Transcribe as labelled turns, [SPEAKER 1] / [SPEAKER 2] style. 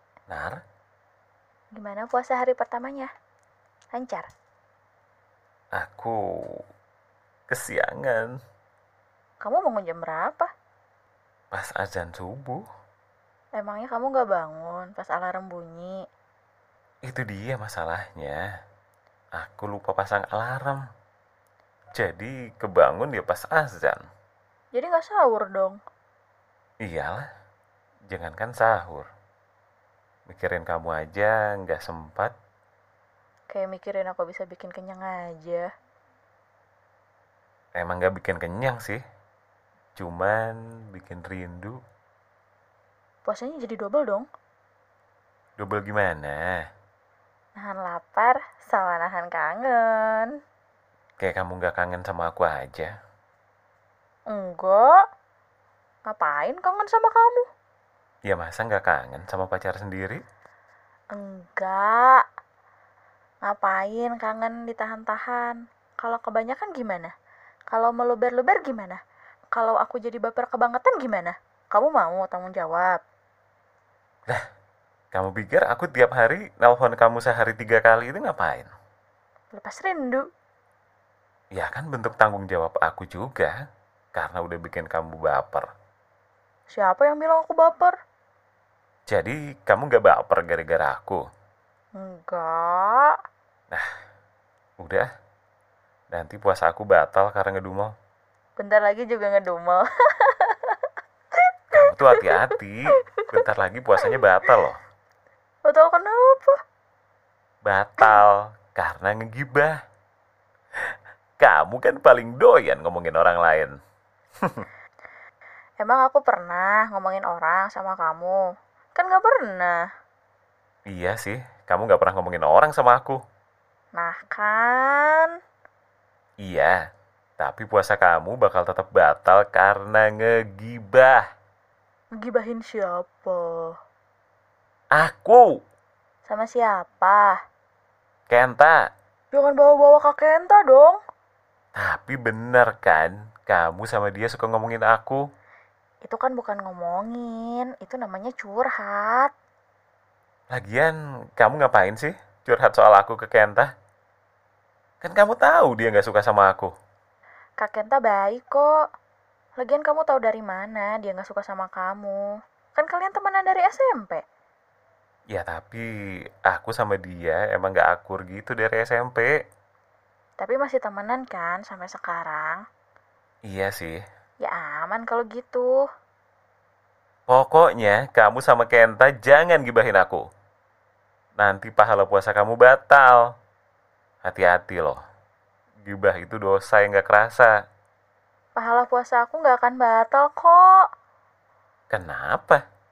[SPEAKER 1] puasa hari pertamanya? Lancar.
[SPEAKER 2] Aku kesiangan
[SPEAKER 1] Kamu bangun jam berapa?
[SPEAKER 2] pas azan subuh.
[SPEAKER 1] Emangnya kamu gak bangun pas alarm bunyi?
[SPEAKER 2] Itu dia masalahnya. Aku lupa pasang alarm. Jadi kebangun dia pas azan.
[SPEAKER 1] Jadi gak sahur dong.
[SPEAKER 2] Iyalah, jangankan sahur. Mikirin kamu aja nggak sempat.
[SPEAKER 1] Kayak mikirin aku bisa bikin kenyang aja.
[SPEAKER 2] Emang nggak bikin kenyang sih. Cuman bikin rindu.
[SPEAKER 1] Puasanya jadi double dong.
[SPEAKER 2] Double gimana?
[SPEAKER 1] Nahan lapar sama nahan kangen.
[SPEAKER 2] Kayak kamu nggak kangen sama aku aja.
[SPEAKER 1] Enggak. Ngapain kangen sama kamu?
[SPEAKER 2] Ya masa nggak kangen sama pacar sendiri?
[SPEAKER 1] Enggak. Ngapain kangen ditahan-tahan? Kalau kebanyakan gimana? Kalau meluber-luber gimana? Kalau aku jadi baper kebangetan gimana? Kamu mau tanggung jawab?
[SPEAKER 2] Kamu pikir aku tiap hari nelpon kamu sehari tiga kali itu ngapain?
[SPEAKER 1] Lepas rindu.
[SPEAKER 2] Ya kan bentuk tanggung jawab aku juga. Karena udah bikin kamu baper.
[SPEAKER 1] Siapa yang bilang aku baper?
[SPEAKER 2] Jadi kamu nggak baper gara-gara aku.
[SPEAKER 1] Enggak.
[SPEAKER 2] Udah. Nanti puasa aku batal karena ngedumel.
[SPEAKER 1] Bentar lagi juga ngedumel.
[SPEAKER 2] Kamu tuh hati-hati. Bentar lagi puasanya batal loh.
[SPEAKER 1] Lo tau kenapa?
[SPEAKER 2] Batal karena ngegibah. Kamu kan paling doyan ngomongin orang lain.
[SPEAKER 1] Emang aku pernah ngomongin orang sama kamu? Kan gak pernah.
[SPEAKER 2] Iya sih, kamu nggak pernah ngomongin orang sama aku.
[SPEAKER 1] Nah kan.
[SPEAKER 2] Iya, tapi puasa kamu bakal tetap batal karena ngegibah.
[SPEAKER 1] Ngegibahin siapa?
[SPEAKER 2] Aku,
[SPEAKER 1] Sama siapa?
[SPEAKER 2] Kenta.
[SPEAKER 1] Jangan bawa-bawa Kak Kenta dong.
[SPEAKER 2] Tapi bener kan, kamu sama dia suka ngomongin aku.
[SPEAKER 1] Itu kan bukan ngomongin, itu namanya curhat.
[SPEAKER 2] Lagian, kamu ngapain sih curhat soal aku ke Kenta? Kan kamu tahu dia nggak suka sama aku.
[SPEAKER 1] Kak Kenta baik kok. Lagian kamu tahu dari mana dia nggak suka sama kamu? Kan kalian temenan dari SMP.
[SPEAKER 2] Ya tapi aku sama dia emang nggak akur gitu dari SMP.
[SPEAKER 1] Tapi masih temenan kan sampai sekarang?
[SPEAKER 2] Iya sih.
[SPEAKER 1] Ya aman kalau gitu.
[SPEAKER 2] Pokoknya kamu sama Kenta jangan gibahin aku. Nanti pahala puasa kamu batal. Hati-hati loh. Gibah itu dosa yang nggak kerasa.
[SPEAKER 1] Pahala puasa aku nggak akan batal kok.
[SPEAKER 2] Kenapa?